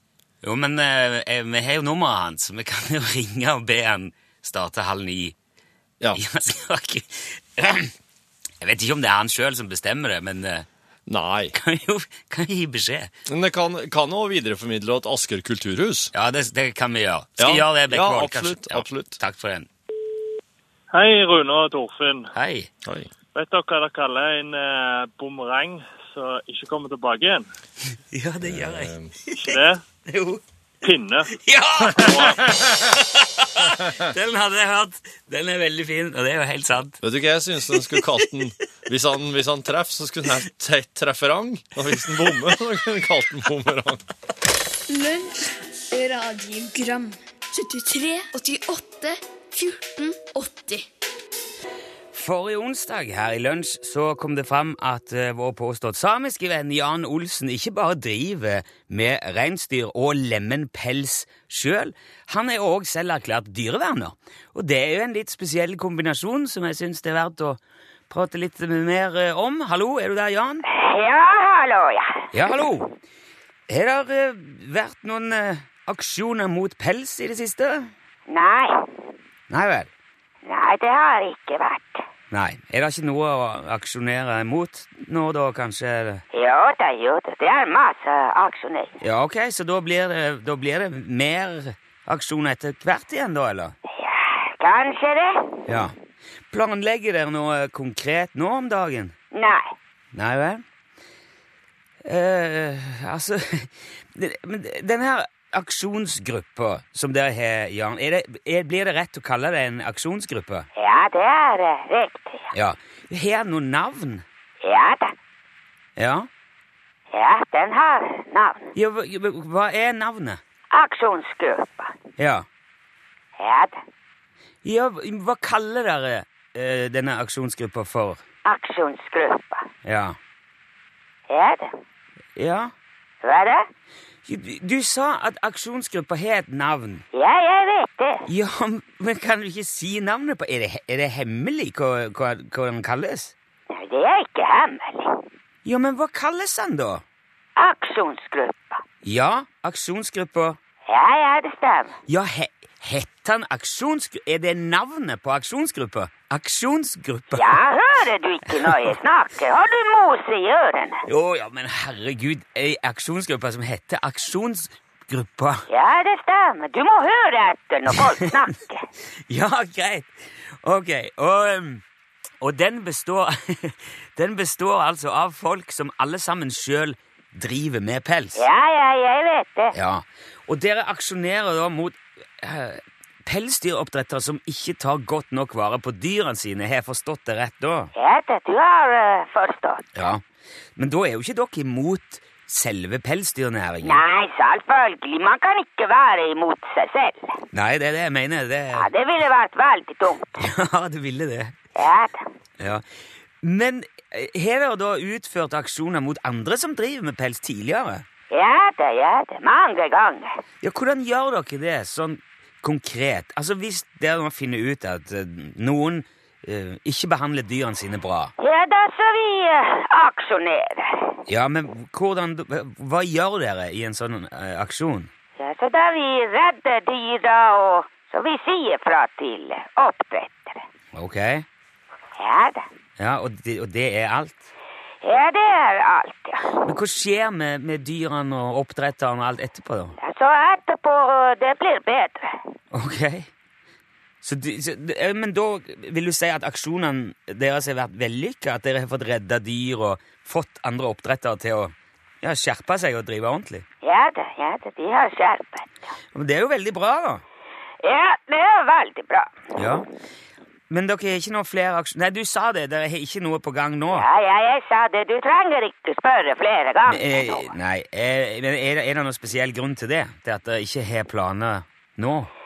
Jo, men eh, eh, vi har jo nummeret hans, så vi kan jo ringe og be han starte halv ni. ja. i Asker. Jeg vet ikke om det er han sjøl som bestemmer det, men eh, Nei. kan jo kan jo gi beskjed. Men det kan, kan også videreformidle at Asker kulturhus Ja, det, det kan vi gjøre. Skal vi Ja, gjøre det, Bekkevold? ja, absolutt, kanskje? absolutt. Takk for den. Hei, Rune og Torfinn. Hei. Oi. Vet dere hva dere kaller en eh, bumerang som ikke kommer tilbake igjen? Ja, det gjør jeg. Ehm. Ikke det? Jo. Pinne. Ja! den hadde jeg hørt. Den er veldig fin, og det er jo helt sant. Vet du hva jeg syns den skulle kalt den? Hvis han, hvis han treffer, så skulle den hett tre- trefferang. Og hvis den bommer, så kunne den kalt den bommerang. Lunsj, radiogram 73, 88, 14, 80 Forrige onsdag her i lunsj så kom det fram at eh, vår påstått samiske venn Jan Olsen ikke bare driver med reinsdyr og lemenpels sjøl, han er òg selv erklært dyreverner. Og det er jo en litt spesiell kombinasjon som jeg syns det er verdt å prate litt mer eh, om. Hallo, er du der, Jan? Ja, hallo, ja. Ja, hallo. Har det eh, vært noen eh, aksjoner mot pels i det siste? Nei, Nei vel. nei, det har ikke vært. Nei. Er det ikke noe å aksjonere mot nå, da, kanskje? eller? Jo da, jo da, det er masse aksjoner. Ja, ok, så da blir det, da blir det mer aksjon etter hvert igjen, da, eller? Kanskje det? Ja. Planlegger dere noe konkret nå om dagen? Nei. Nei vel? Eh, altså det- Men denne her aksjonsgruppa som dere har, Jan, er det, er, blir det rett å kalle det en aksjonsgruppe? Ja, det er eh, riktig. Ja. Har den noe navn? Ja da. Ja. Ja, den har navn. ja hva, hva er navnet? Aksjonsgruppa. Ja. Ja da. ja hva kaller dere eh, denne aksjonsgruppa for? Aksjonsgruppa. Ja. Ja da. Ja. Hva da? Du, du sa at aksjonsgruppa har et navn. Ja, jeg vet det. Ja, men kan du ikke si navnet på Er det, he- er det hemmelig hva, hva, hva den kalles? Nei, det er ikke hemmelig. Ja, men hva kalles den, da? Aksjonsgruppa. Ja, aksjonsgruppa Ja, ja, det stemmer. Ja, he, heter den aksjonsgruppa? Er det navnet på aksjonsgruppa? Aksjonsgruppa? Ja, hører du ikke når jeg snakker? Har du mos i ørene? Jo, ja, men herregud, ei aksjonsgruppe som heter Aksjonsgruppa. Ja, det stemmer. Du må høre etter når folk snakker. Ja, greit. Ok, og, um, og den består Den består altså av folk som alle sammen sjøl driver med pels. Ja, ja, jeg vet det. Ja. Og dere aksjonerer da mot eh, pelsdyroppdrettere som ikke tar godt nok vare på dyrene sine. Har jeg forstått det rett da? Ja, det du har eh, forstått. Ja. Men da er jo ikke dere imot selve pelsdyrnæringen? Nei, selvfølgelig. Man kan ikke være imot seg selv. Nei, det er det jeg mener. Det, Ja, det ville vært veldig dumt. ja, det ville det. Ja da. Ja. Men eh, har dere da utført aksjoner mot andre som driver med pels tidligere? Ja da, ja da. Mange ganger. Ja, hvordan gjør dere det sånn konkret? Altså, hvis dere nå finner ut at eh, noen eh, ikke behandler dyrene sine bra, Ja da, så vi eh, aksjonerer. ja, men hvordan, hva gjør dere i en sånn eh, aksjon? Ja, så da vi redder dyra og så vi sier fra til oppdrettere. Ok? Ja da. Ja, og det, og det er alt? Ja, det er alt, ja. Men hva skjer med, med dyrene og oppdretteren og alt etterpå, da? Ja, Så etterpå, eh, det blir bedre. Ok. Så, du- så, du- eh, men da vil du si at aksjonene deres har vært vellykka? At dere har fått redda dyr og fått andre oppdrettere til å ja, skjerpe seg og drive ordentlig? Ja da, ja da, de har skjerpet. Men det er jo veldig bra, da. Ja, det er veldig bra. Ja. Men dere har ikke noe flere aksjoner Nei, du sa det. Dere har ikke noe på gang nå. Ja, ja, jeg sa det, du trenger ikke spørre flere ganger Eh, nå. nei, eh, men er det, er det noen spesiell grunn til det? Til at dere ikke har planer nå?